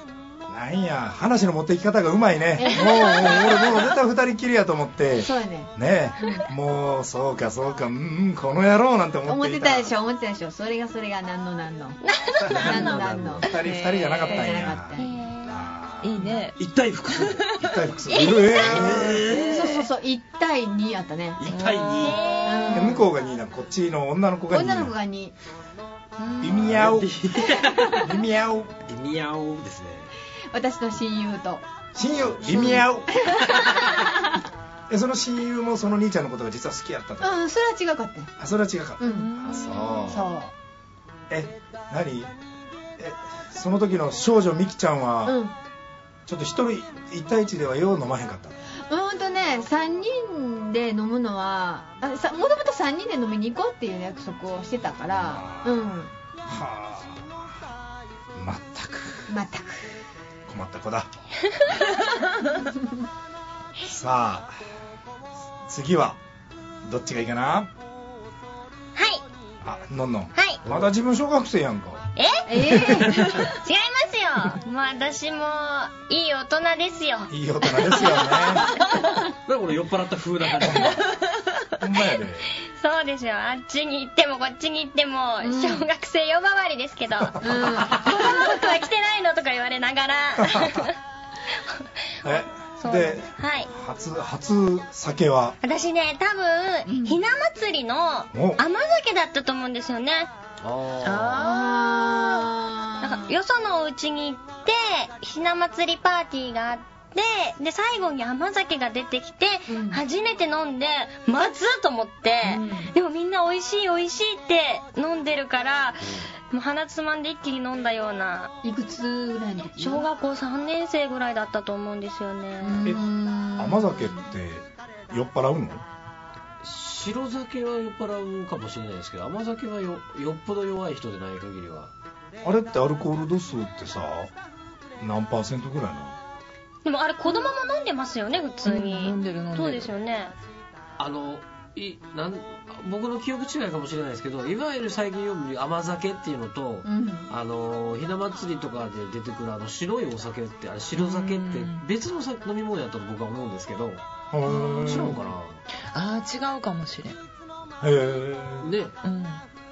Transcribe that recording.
なんや話の持っていき方がうまいねもうもう俺もう絶対二人きりやと思ってそうやねねえもうそうかそうかうんうんこの野郎なんて思思っってていたたでしょ思ってたでしょそれがそれが何の何の何の何の二人二人じゃなかったんや二人じゃなかったんやあーいいね一体服一体複数えそうそうそう1対2やったね一体にーで向こうが2だこっちの女の子が2女の子が2微妙微妙ミヤオですね私の親友と親友微妙えその親友もその兄ちゃんのことが実は好きやったとうんそれは違かったよあそれは違かった、うんあそうそえ何えその時の少女みきちゃんは、ううんちょっと一人一対一ではよう飲まへんかったうんとね3人で飲むのはあさもともと3人で飲みに行こうっていう約束をしてたからうんはあまったく全 く困った 子ださあ次はどっちがいいかなはいあのんのんはいまだ自分小学生やんかえええ違いますよ。もう私もいい大人ですよ。いい大人です よねなんかこの酔っ払った風な感じほんまやでそうですよ。あっちに行ってもこっちに行ってもうん小学生呼ばわりですけど。うん僕は来てないのとか言われなが ら。えそうではい。初初酒は私ね、多分、ひな祭りのお甘酒だったと思うんですよね。ああなんかよそのお家に行ってひな祭りパーティーがあってで最後に甘酒が出てきて、うん初めて飲んでまずっと思って、うんでもみんな美味しい美味しいって飲んでるから、もう鼻つまんで一気に飲んだようないくつぐらいの時小学校3年生ぐらいだったと思うんですよね、うーん甘酒って酔っ払うの白酒は酔っ払うかもしれないですけど甘酒はよよっぽど弱い人でない限りはあれってアルコール度数ってさ何パーセントぐらいなでもあれ子供も飲んでますよね普通に、うん飲んでる飲んでるそうですよねあのいなん僕の記憶違いかもしれないですけどいわゆる最近読む甘酒っていうのと、うんあのひな祭りとかで出てくるあの白いお酒ってあれ白酒って別のさ飲み物やと僕は思うんですけど違のうかああ違うかもしれんへえなね